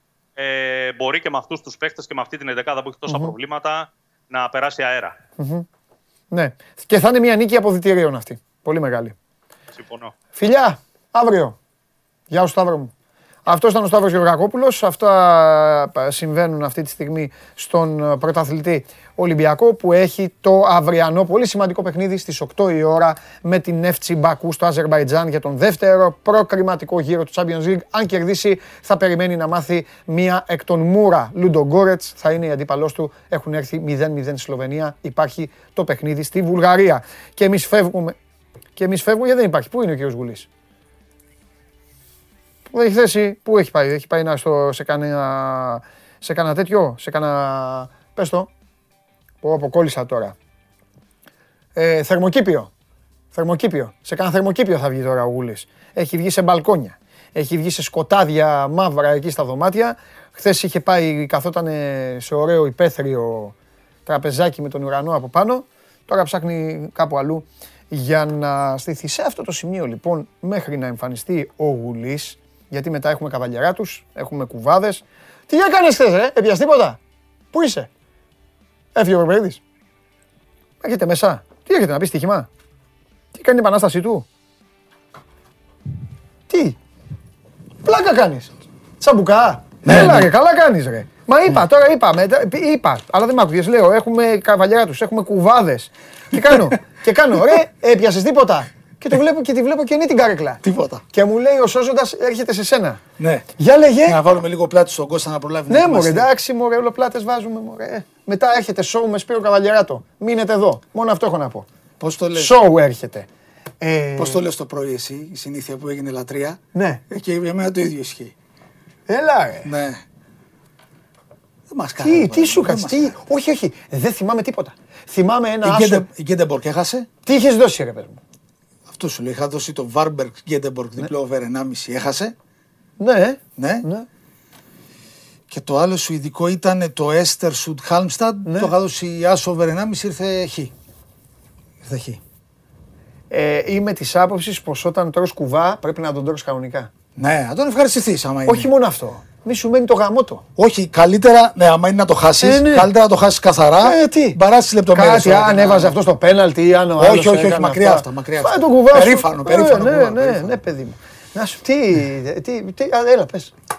ε, μπορεί και με αυτούς τους παίχτες και με αυτή την εντεκάδα που έχει τόσα προβλήματα να περάσει αέρα. ναι. Και θα είναι μια νίκη αποδητηρίων αυτή. Πολύ μεγάλη. Συμφωνώ. Φιλιά, αύριο. Γεια σου Σταύρο μου. Αυτός ήταν ο Σταύρος Γεωργακόπουλος. Αυτά ε, συμβαίνουν αυτή τη στιγμή στον ε, πρωταθλητή Ολυμπιακό που έχει το αυριανό πολύ σημαντικό παιχνίδι στις 8 η ώρα με την FC Μπακού στο Αζερβαϊτζάν για τον δεύτερο προκριματικό γύρο του Champions League. Αν κερδίσει θα περιμένει να μάθει μία εκ των Μούρα. Λούντο Γκόρετς θα είναι η αντίπαλός του. Έχουν έρθει 0-0 στη Σλοβενία. Υπάρχει το παιχνίδι στη Βουλγαρία. Και εμείς φεύγουμε. Και εμείς φεύγουμε γιατί δεν υπάρχει. Πού είναι ο κύριος Γουλής; Πού έχει θέση, πού έχει πάει, έχει πάει να στο, σε κανένα, σε κανένα τέτοιο, σε κανένα, πες το, που αποκόλλησα τώρα. Ε, θερμοκήπιο, θερμοκήπιο, σε κανένα θερμοκήπιο θα βγει τώρα ο Γούλης. Έχει βγει σε μπαλκόνια, έχει βγει σε σκοτάδια μαύρα εκεί στα δωμάτια. Χθες είχε πάει, καθόταν σε ωραίο υπαίθριο τραπεζάκι με τον ουρανό από πάνω. Τώρα ψάχνει κάπου αλλού για να στηθεί σε αυτό το σημείο λοιπόν μέχρι να εμφανιστεί ο Γουλής γιατί μετά έχουμε καβαλιαράτους, έχουμε κουβάδες. Τι έκανες χθες ρε, έπιας τίποτα; Πού είσαι; Έφυγε ο Ροπαίδης. Έχετε μέσα. Τι έχετε να πεις στοίχημα; Τι κάνει η επανάστασή του; Τι; Πλάκα κάνεις. Τσαμπουκά. Έλα ρε, καλά κάνεις ρε. Μα είπα, τώρα είπα, μετά, είπα, αλλά δεν μ' άκουγες, λέω, έχουμε καβαλιαράτους, έχουμε κουβάδες. Και κάνω, και κάνω, ρε, έπιασες τίποτα. Και, το βλέπω, και τη βλέπω καινή την καρέκλα. Τίποτα. Και μου λέει ο Σώζοντας έρχεται σε σένα. Ναι. Για λέγε. Να βάλουμε λίγο πλάτη στον Κώστα να προλάβει να Ναι, μωρέ, ετοιμαστεί. εντάξει, μωρέ, ολοπλάτες βάζουμε, μωρέ. Ε, Μετά έρχεται σοου με Σπύρο Καβαλιαράτο. Μείνετε εδώ. Μόνο αυτό έχω να πω. Πώς το λες; Σοου έρχεται. Ε, Πώς το λες το πρωί εσύ, η συνήθεια που έγινε λατρεία; Ναι. Ε, Και για μένα το ίδιο ισχύει. Έλα, ρε. Ναι. Δεν μας κάνει. Τι, τι σου κάτσε, τι. Όχι, όχι. Δεν θυμάμαι τίποτα. Θυμάμαι ένα άσο. Η Γκέντεμπορκ έχασε; Τι είχες δώσει, ρε παιδί μου; Αυτό σου λέει. Είχα δώσει το Βάρμπεργκ Γκέντεμπορκ διπλό over 1,5. Έχασε; Ναι. Ναι. ναι. Και το άλλο σου ειδικό ήταν το Έστερ Σουτ Χάλμσταντ. Ναι. Το είχα δώσει άσο over 1,5 ήρθε χ. Ήρθε χ. Ε, είμαι της άποψης πως όταν τρως κουβά πρέπει να τον τρως κανονικά. Ναι, να τον ευχαριστηθείς άμα είναι. Όχι μόνο αυτό. Μη σου μένει το γαμότο. Όχι, καλύτερα, ναι, άμα είναι να το χάσεις, Ε, ναι. καλύτερα να το χάσεις καθαρά. Ε, τι. Παράς τις λεπτομέρειες. Κάτι, αν έβαζε αυτό στο πέναλτι ή αν ο Όχι, άλλος όχι, όχι, έκανε μακριά αυτά. αυτά, μακριά Φάει αυτά. το κουβά σου. Περήφανο, περήφανο Ε, Ναι, κουβά, ναι, περήφανο. ναι, παιδί μου. Να σου, τι, τι, τι, α, έλα πες.